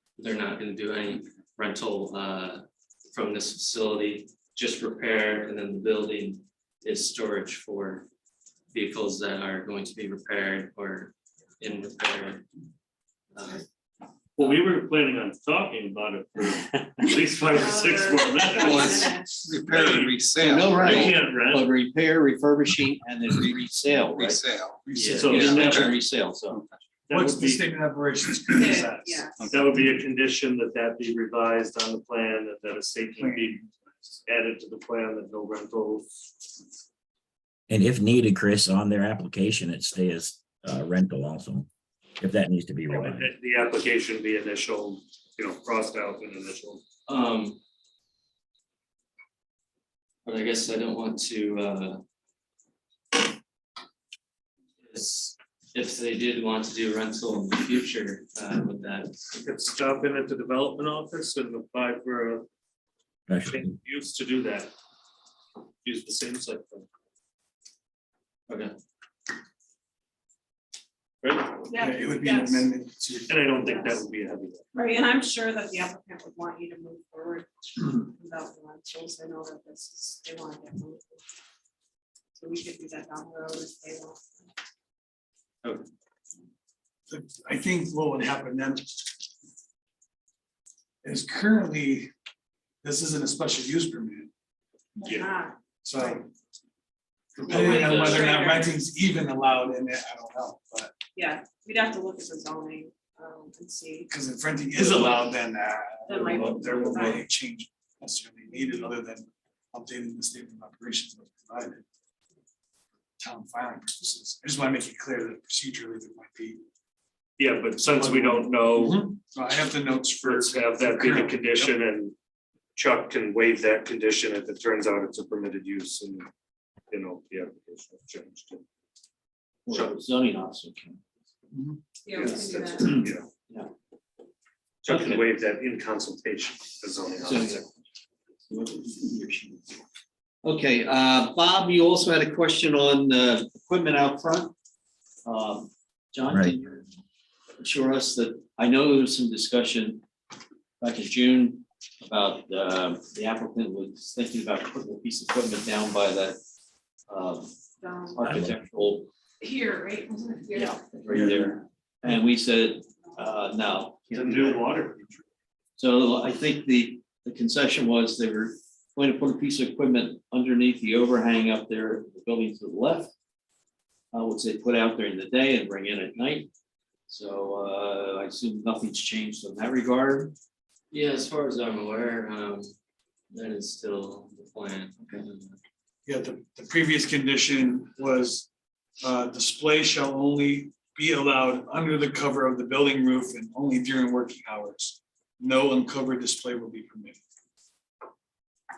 they're not gonna do any rental, uh, from this facility, just repair, and then the building is storage for vehicles that are going to be repaired or in repair. Uh, Well, we were planning on talking about it for at least five or six more minutes. Repair and resale. No, They right. can't rent, But repair, refurbishing, and then resale, right? Resale. Yeah. So Yeah, there's no- mention resale, so. that What's would the be, statement of operations? Yeah, yeah. that would be a condition that that be revised on the plan, and that a statement be added to the plan that no rentals. And if needed, Chris, on their application, it stays uh, rental also, if that needs to be or revised. that The application be initial, you know, crossed out and initial. Um. But I guess I don't want to, uh. is- if they did want to do rental in the future, uh, with that, You could stop in at the development office and apply for a Especially- change use to do that. Use the same site. plan. okay, Right? Yeah, It would be an that's- amendment to. And I don't think that would be a heavy. lift. Right, and I'm sure that the applicant would want you to move forward without the rentals, I know that this is, they want to get moved. So we could do that down the road if they want. I think what would happen then is currently, this isn't a special use permit, Yeah. Ah, so depending on whether or not renting's even allowed in it, I don't know, but Yeah, we'd have to look at the zoning, um, and see, because if renting is allowed, then uh, Then might- there will be a change necessarily needed other than updating the statement of operations that's provided. Town filing purposes. I just want to make it clear that procedurally there might be. Yeah, but since we don't know, So I have the notes for. let's have that be the condition and Chuck can waive that condition if it turns out it's a permitted use and, you know, the application has changed. Well, Zoning officer can. yeah, we can Yes, do that's- that. yeah. Chuck can waive that in consultation, with the zoning officer. Okay, uh, Bob, you also had a question on, uh, equipment out front. Um, John, Right. can you assure us that, I know there was some discussion back in June about, uh, the applicant was thinking about putting a piece of equipment down by that, um, Um, architectural Here, right, wasn't it here? Yeah, right there. And we said, uh, no. The new water. So I think the, the concession was they were going to put a piece of equipment underneath the overhang up there, the building to the left. Uh, which they put out during the day and bring in at night. So, uh, I assume nothing's changed in that regard. yeah, as far as I'm aware, um, that is still the plan. Yeah, the, the previous condition was, uh, display shall only be allowed under the cover of the building roof and only during working hours. No uncovered display will be permitted.